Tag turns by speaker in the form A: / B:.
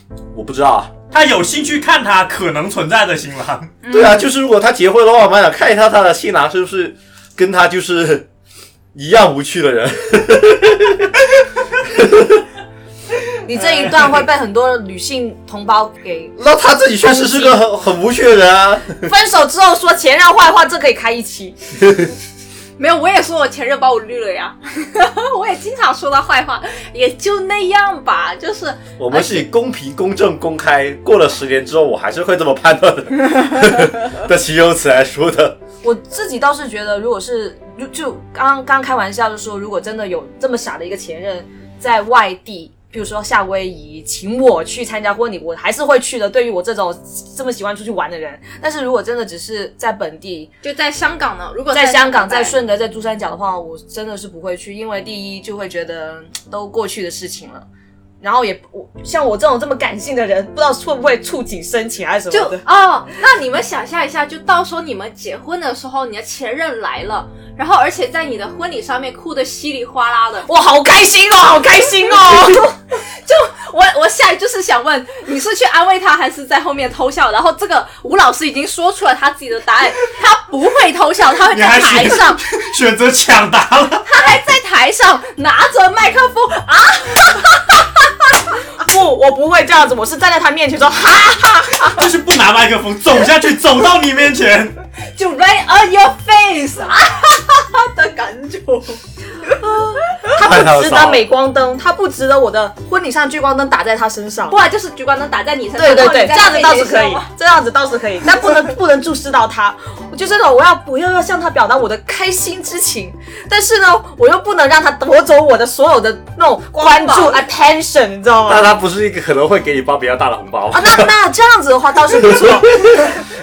A: 我不知道啊。
B: 他有兴趣看他可能存在的新郎，
C: 嗯
A: 对啊，就是如果她结婚的话，我蛮想看一下她的新郎是不是跟她就是一样无趣的人。
C: 嗯你这一段会被很多女性同胞 给
A: 那她自己确实是个很很无趣的人啊。
C: 分手之后说前任坏话，这可以开一期。
D: 没有，我也说我前任把我绿了呀， 我也经常说他坏话，也就那样吧，就是
A: 我们是以公平、公正、公开。过了十年之后，我还是会这么判断的 的形容词来说的。
C: 我自己倒是觉得，如果是就就刚刚开玩笑就说，如果真的有这么傻的一个前任在外地，比如说夏威夷，请我去参加婚礼，我还是会去的。对于我这种这么喜欢出去玩的人，但是如果真的只是在本地，
D: 就在香港呢。如果
C: 在香港、在
D: 在
C: 顺德、在珠三角的话，我真的是不会去，因为第一就会觉得嗯都过去的事情了，然后也我像我这种这么感性的人，不知道会不会触景生情还是什
D: 就
C: 么的。
D: 哦，那你们想象一下，就到时候你们结婚的时候，你的前任来了，然后而且在你的婚礼上面哭的稀里哗啦的，
C: 我好开心哦，好开心 哦！
D: 我我下一就是想问，你是去安慰他，还是在后面偷笑？然后这个吴老师已经说出了他自己 的答案，他不会偷笑，他会
B: 你
D: 在
B: 还
D: 台
B: 是
D: 上，
B: 选择抢答了。
D: 在台台上拿着麦克风啊，
C: 不，我不会这样子，我是站在他面前说哈，
B: 就是不拿麦克风走下去，走到你面前。
D: 就 right on your face 啊的感觉。
C: 他
A: 太好
C: 不值
A: 笑
C: 得
A: 了
C: 镁光灯，他不值得我的婚礼上聚光灯打在他身上
D: 不。然就是聚光灯打在你身上，
C: 对对
D: 然后
C: 对，
D: 你
C: 这
D: 在
C: 样子倒
D: 那
C: 是
D: 边
C: 可以
D: 笑啊，
C: 这样子倒是可以，但不能 不能注视到他。我就是那种我要我又要向他表达我的开心之情，但是呢，我又不能让他夺走我的所有的那种关注
D: 光芒
C: attention，你知道吗
A: 但？他不是一个可能会给你包比较大的红包
C: 啊，那那这样子的话倒是不错。